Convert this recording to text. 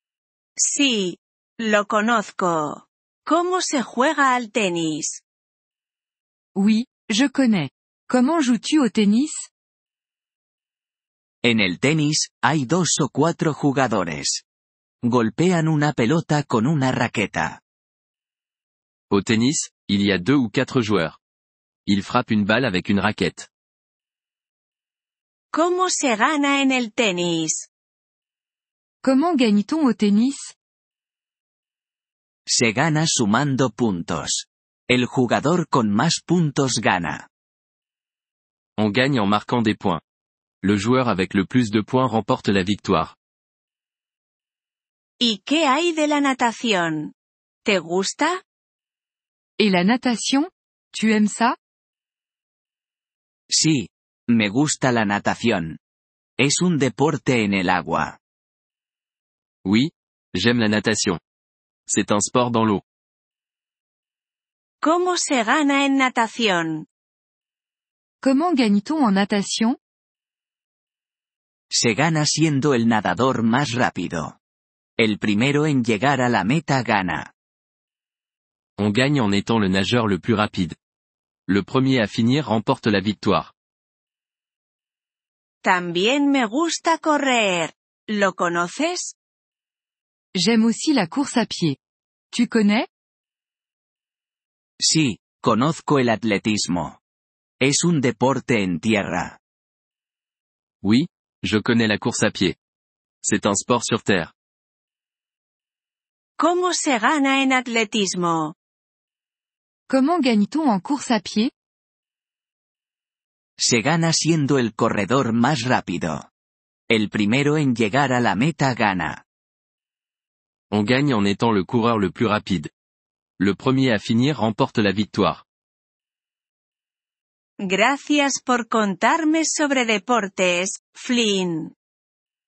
Sí. Lo conozco. ¿Cómo se juega al tenis? Oui, je connais. Comment joues-tu au tennis En el tenis, hay dos o cuatro jugadores. Golpean una pelota con una raqueta. Au tennis, il y a deux ou quatre joueurs. Ils frappent une balle avec une raquette. ¿Cómo se gana en el tenis? Comment gagne-t-on au tennis Se gana sumando puntos. El jugador con más puntos gana. On gagne en marquant des points. Le joueur avec le plus de points remporte la victoire. ¿Y qué hay de la natación? ¿Te gusta? Et la natation Tu aimes ça Sí. Me gusta la natación. Es un deporte en el agua. Oui, j'aime la natation. C'est un sport dans l'eau. ¿Cómo se gana en natación? Comment gagne-t-on en natation Se gana siendo el nadador más rápido. El primero en llegar a la meta gana. On gagne en étant le nageur le plus rapide. Le premier à finir remporte la victoire. También me gusta correr. ¿Lo conoces? J'aime aussi la course à pied. Tu connais Sí, conozco el atletismo. Es un deporte en tierra. Oui, je connais la course à pied. C'est un sport sur terre. ¿Cómo se gana en atletismo? Comment gagne-t-on en course à pied Se gana siendo el corredor más rápido. El primero en llegar a la meta gana. On gagne en étant le coureur le plus rapide. Le premier à finir remporte la victoire. Gracias por contarme sobre deportes, Flynn.